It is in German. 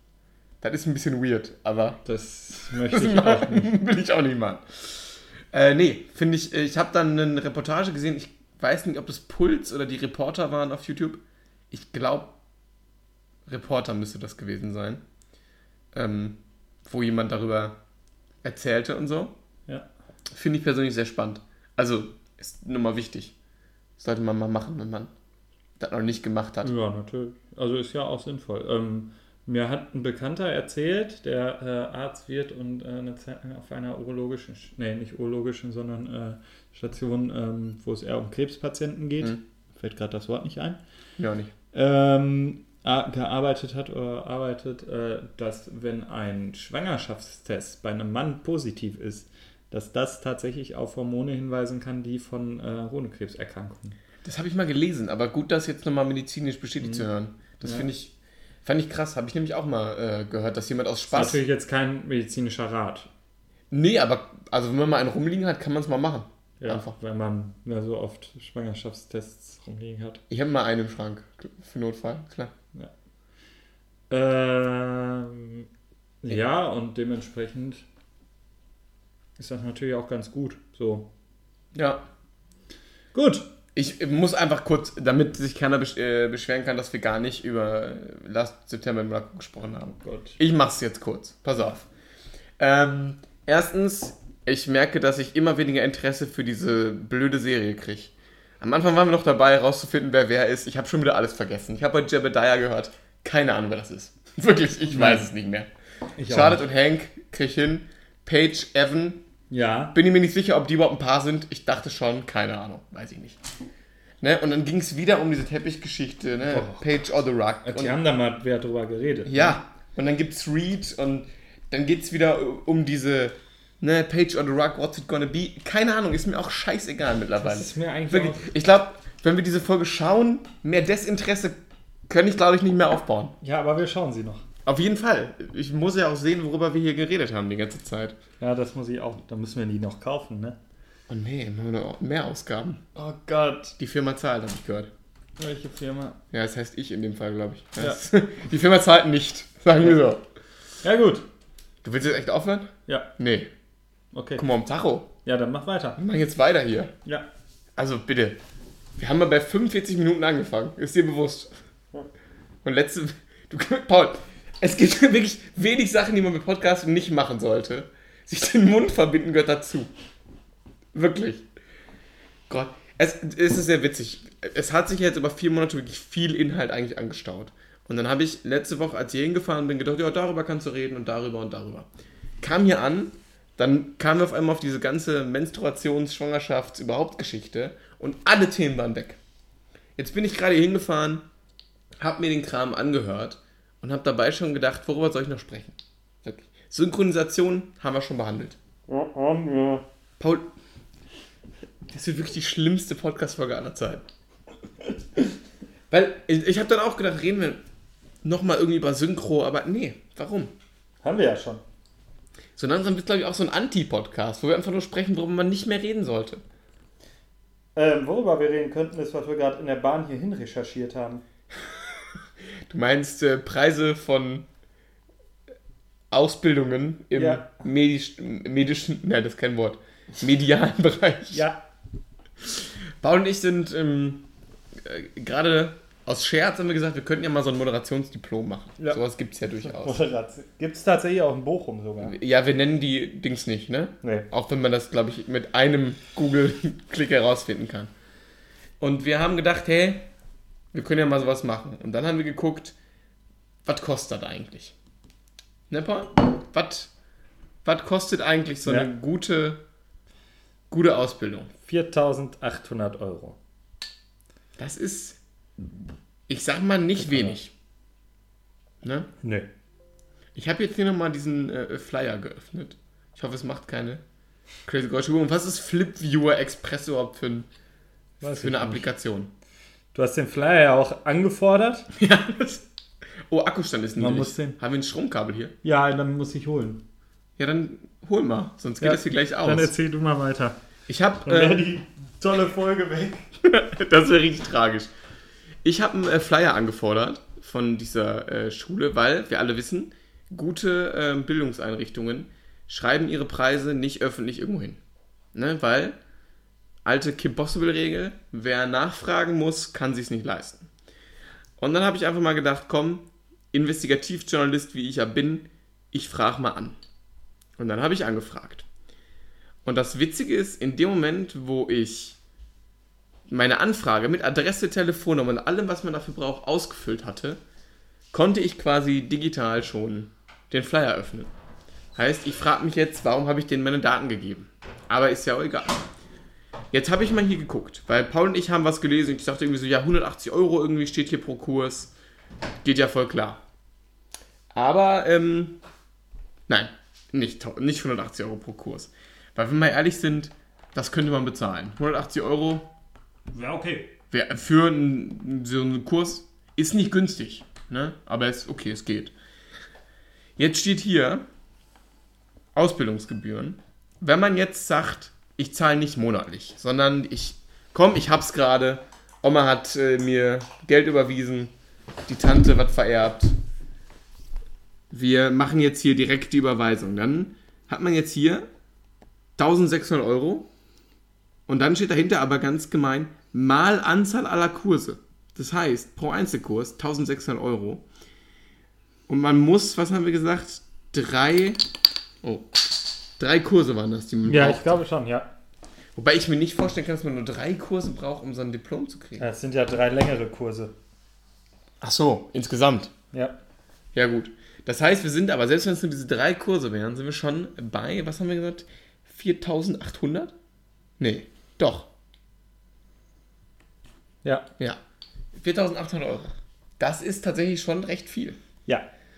Das ist ein bisschen weird, aber Das möchte das ich auch nicht. machen will ich auch nicht machen. Äh, nee, finde ich, ich habe dann eine Reportage gesehen, ich weiß nicht, ob das Puls oder die Reporter waren auf YouTube. Ich glaube, Reporter müsste das gewesen sein, ähm, wo jemand darüber erzählte und so. Ja. Finde ich persönlich sehr spannend. Also, ist nun mal wichtig. Sollte man mal machen, wenn man das noch nicht gemacht hat. Ja, natürlich. Also ist ja auch sinnvoll. Ähm, mir hat ein Bekannter erzählt, der äh, Arzt wird und äh, eine Zeit lang auf einer urologischen, Sch- nee, nicht urologischen, sondern äh, Station, ähm, wo es eher um Krebspatienten geht. Mhm. Fällt gerade das Wort nicht ein. Mir auch nicht. Ähm, a- gearbeitet hat oder arbeitet, äh, dass wenn ein Schwangerschaftstest bei einem Mann positiv ist, dass das tatsächlich auf Hormone hinweisen kann, die von äh, Hodenkrebserkrankungen Das habe ich mal gelesen, aber gut, das jetzt nochmal medizinisch bestätigt zu hören. Das Mhm. Ja. finde ich, fand ich krass. Habe ich nämlich auch mal äh, gehört, dass jemand aus Das ist Spaß. natürlich jetzt kein medizinischer Rat. Nee, aber also wenn man mal einen rumliegen hat, kann man es mal machen. Ja, Einfach. Weil man ja so oft Schwangerschaftstests rumliegen hat. Ich habe mal einen im Schrank. Für Notfall, klar. Ähm, ja. und dementsprechend ist das natürlich auch ganz gut. So. Ja. Gut. Ich muss einfach kurz, damit sich keiner besch äh, beschweren kann, dass wir gar nicht über äh, Last September in Monaco gesprochen Oh haben. Gut. Ich mach's jetzt kurz. Pass auf. Ähm, erstens, ich merke, dass ich immer weniger Interesse für diese blöde Serie kriege. Am Anfang waren wir noch dabei, rauszufinden, wer wer ist. Ich habe schon wieder alles vergessen. Ich habe bei Jebediah gehört. Keine Ahnung, wer das ist. Wirklich, ich weiß es nicht mehr. Ich auch Charlotte nicht. und Hank krieg ich hin. Paige, Evan. Ja. Bin ich mir nicht sicher, ob die überhaupt ein Paar sind. Ich dachte schon, keine Ahnung, weiß ich nicht. Ne? Und dann ging es wieder um diese Teppichgeschichte, ne? Oh Paige or the Rug. Und- Die haben da mal wer drüber geredet. ja, und dann gibt's Reed und dann geht's wieder um diese ne, Page on the Rock, what's it gonna be? Keine Ahnung, ist mir auch scheißegal mittlerweile. Das ist mir eigentlich Wirklich, auch, ich glaube, wenn wir diese Folge schauen, mehr Desinteresse kann ich glaube ich nicht mehr aufbauen. Ja, aber wir schauen sie noch. Auf jeden Fall. Ich muss ja auch sehen, worüber wir hier geredet haben die ganze Zeit. Ja, das muss ich auch. Da müssen wir die noch kaufen, ne? Oh nee, wir haben noch mehr Ausgaben. Oh Gott. Die Firma zahlt, habe ich gehört. Welche Firma? Ja, das heißt ich in dem Fall, glaube ich. Das- Die Firma zahlt nicht, sagen wir so. Ja, gut. Du willst jetzt echt aufhören? Ja, Nee. okay. Guck mal, um Tacho. Ja, dann mach weiter. Wir machen jetzt weiter hier. Ja. Also bitte. Wir haben mal bei 45 Minuten angefangen. Ist dir bewusst. Und letzte. Du, Paul, es gibt wirklich wenig Sachen, die man mit Podcasts nicht machen sollte. Sich den Mund verbinden gehört dazu. Wirklich. Gott. Es, es ist sehr witzig. Es hat sich jetzt über vier Monate wirklich viel Inhalt eigentlich angestaut. Und dann habe ich letzte Woche, als ich hier hingefahren bin, gedacht, ja, darüber kannst du reden und darüber und darüber. Kam hier an Dann kamen wir auf einmal auf diese ganze Menstruations-, Schwangerschafts-, überhaupt Geschichte und alle Themen waren weg. Jetzt bin ich gerade hier hingefahren, habe mir den Kram angehört und habe dabei schon gedacht, worüber soll ich noch sprechen? Wirklich. Synchronisation haben wir schon behandelt. Paul, das wird wirklich die schlimmste Podcast-Folge aller Zeiten. Weil ich, ich habe dann auch gedacht, reden wir nochmal irgendwie über Synchro, aber nee, warum? Haben wir ja schon. So langsam wird, glaube ich, auch so ein Anti-Podcast, wo wir einfach nur sprechen, worüber man nicht mehr reden sollte. Ähm, worüber wir reden könnten, ist, was wir gerade in der Bahn hierhin recherchiert haben. Du meinst äh, Preise von Ausbildungen im Ja. medisch, medischen, nein, das ist kein Wort, medialen Bereich. Ja. Paul und ich sind ähm, äh, gerade aus Scherz haben wir gesagt, wir könnten ja mal so ein Moderationsdiplom machen. Ja. Sowas gibt es ja durchaus. Gibt es tatsächlich auch in Bochum sogar. Ja, wir nennen die Dings nicht, ne? Nee. Auch wenn man das, glaube ich, mit einem Google-Klick herausfinden kann. Und wir haben gedacht, hey, wir können ja mal sowas machen. Und dann haben wir geguckt, was kostet das eigentlich? Ne, Paul? Was, was kostet eigentlich so Ja. eine gute, gute Ausbildung? 4800 Euro. Das ist, ich sag mal, nicht wenig. Ne? Nee. Ich habe jetzt hier nochmal diesen äh, Flyer geöffnet. Ich hoffe, es macht keine Crazy Gold Schubung. Was ist Flip Viewer Express überhaupt für, ein, Weiß für ich eine nicht. Applikation? Du hast den Flyer ja auch angefordert. Ja, das- oh, Akkustand ist Man niedrig. muss den- Haben wir ein Stromkabel hier? Ja, dann muss ich holen. Ja, dann hol mal, sonst geht Ja, das hier gleich Dann aus. erzähl du mal weiter. Ich habe, Dann wäre äh, die tolle Folge weg. das wäre richtig tragisch. Ich habe einen äh, Flyer angefordert von dieser äh, Schule, weil wir alle wissen, gute ähm, Bildungseinrichtungen schreiben ihre Preise nicht öffentlich irgendwo hin. Ne? Weil alte Kim Possible-Regel, wer nachfragen muss, kann sich's nicht leisten. Und dann habe ich einfach mal gedacht, komm, Investigativjournalist, wie ich ja bin, ich frage mal an. Und dann habe ich angefragt. Und das Witzige ist, in dem Moment, wo ich meine Anfrage mit Adresse, Telefonnummer und allem, was man dafür braucht, ausgefüllt hatte, konnte ich quasi digital schon den Flyer öffnen. Heißt, ich frage mich jetzt, warum habe ich denen meine Daten gegeben? Aber ist ja auch egal. Jetzt habe ich mal hier geguckt, weil Paul und ich haben was gelesen und ich dachte irgendwie so, ja, 180 Euro irgendwie steht hier pro Kurs. Geht ja voll klar. Aber, ähm, nein, nicht, tau- nicht 180 Euro pro Kurs. Weil, wenn wir mal ehrlich sind, das könnte man bezahlen. 180 Euro, Ja, okay. Wer- für einen, so einen Kurs ist nicht günstig, ne? aber es okay, es geht. Jetzt steht hier Ausbildungsgebühren. Wenn man jetzt sagt, ich zahle nicht monatlich, sondern ich komm, ich hab's gerade. Oma hat äh, mir Geld überwiesen, die Tante was vererbt. Wir machen jetzt hier direkt die Überweisung. Dann hat man jetzt hier 1600 Euro und dann steht dahinter aber ganz gemein, mal Anzahl aller Kurse. Das heißt, pro Einzelkurs 1600 Euro. Und man muss, was haben wir gesagt? Drei, oh, drei Kurse waren das, die man Ja, braucht. ich glaube schon, ja. Wobei ich mir nicht vorstellen kann, dass man nur drei Kurse braucht, um so ein Diplom zu kriegen. Das sind ja drei längere Kurse. Ach so, insgesamt. Ja. Ja, gut. Das heißt, wir sind aber, selbst wenn es nur diese drei Kurse wären, sind wir schon bei, was haben wir gesagt? 4800? Nee, doch. Ja. Ja. 4800 Euro. Das ist tatsächlich schon recht viel. Ja.